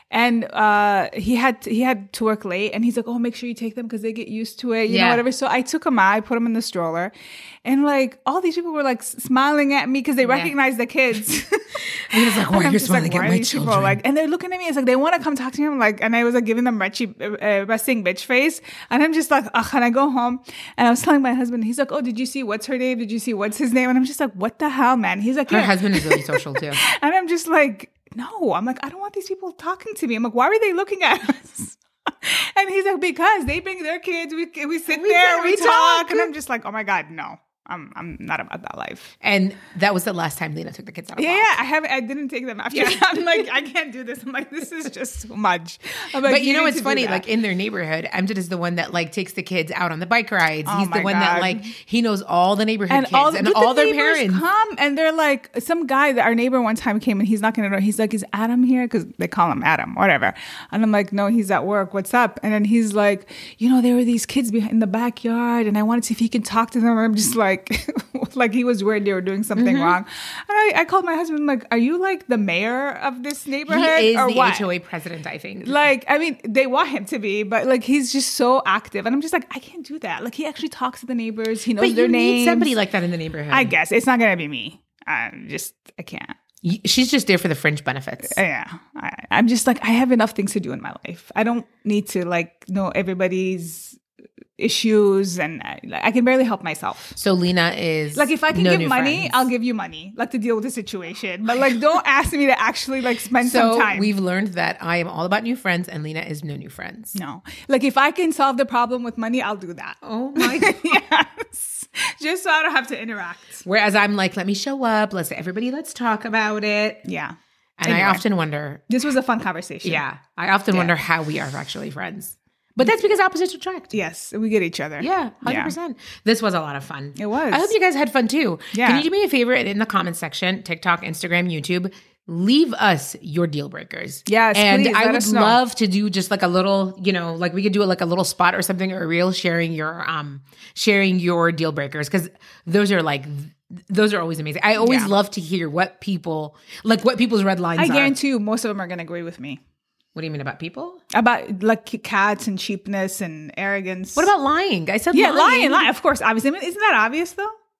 And uh, he had he had to work late, and he's like, "Oh, make sure you take them because they get used to it, you know, Yeah. whatever." So I took him out, I put him in the stroller, and like all these people were like s- smiling at me because they recognized the kids. he was like why are And I'm you just like, smiling why at are my these people, children Like, and they're looking at me. It's like they want to come talk to me. I'm like, and I was like giving them retchy, uh, uh, resting bitch face. And I'm just like, ugh. And I go home, and I was telling my husband. He's like, oh, did you see what's her name? Did you see what's his name? And I'm just like, what the hell, man? He's like, her yeah. husband is really social too And I'm just like, no. I'm like, I don't want these people talking to me. I'm like, why are they looking at us? and he's like, because they bring their kids. We we sit there, sit, we, we talk. talk. and I'm just like, oh my god, no. I'm I'm not about that life. and that was the last time lena took the kids out of Yeah, walk. yeah, I have. I didn't take them after. that. I'm like, I can't do this. I'm like, this is just too much. I'm like, But you know need what's to do funny? that. Like in their neighborhood, Amjad is the one that like takes the kids out on the bike rides. Oh He's the my one God. that like he knows all the neighborhood and kids all and did the all their neighbors parents. come and they're like, some guy that our neighbor one time came and he's not gonna know. He's like, is Adam here? Because they call him Adam, whatever. And I'm like, no, he's at work. What's up? And then he's like, you know, there were these kids behind in the backyard, and I wanted to see if he could talk to them. And I'm just like, like he was worried they were doing something Mm-hmm. wrong. And I, I called my husband, I'm like, are you like the mayor of this neighborhood? He is or the what? HOA president, I think. Like, I mean, they want him to be, but like he's just so active. And I'm just like, I can't do that. Like he actually talks to the neighbors, he knows but their you need names. somebody like that in the neighborhood. I guess it's not gonna be me. I'm just I can't. Y- She's just there for the fringe benefits. Yeah, I, I'm just like I have enough things to do in my life. I don't need to like know everybody's issues, and I, like, I can barely help myself. So Lena is Like if I can no give new money, friends. I'll give you money, like to deal with the situation. But like, don't ask me to actually like spend So some time. we've learned that I am all about new friends, and Lena is no new friends. no, like if I can solve the problem with money, I'll do that. Oh my god. yes, just so I don't have to interact. Whereas I'm like, let me show up. Let's everybody, let's talk about it. Yeah, And I Anyway. often wonder, this was a fun conversation. yeah, I often Yeah. wonder how we are actually friends. But that's because opposites attract. Yes, we get each other. Yeah, hundred Yeah. percent. This was a lot of fun. It was. I hope you guys had fun too. Yeah. Can you do me a favor and in the comments section, TikTok, Instagram, YouTube, leave us your deal breakers. Yes, and please, I let would us know. love to do just like a little, you know, like we could do like a little spot or something or a reel sharing your um sharing your deal breakers because those are like th- those are always amazing. I always Yeah. love to hear what people like what people's red lines I are. guarantee you, most of them are going to agree with me. what do you mean about people? about like cats and cheapness and arrogance. What about lying? I said yeah, lying. lying, lying? Of course, obviously. I mean, isn't that obvious though?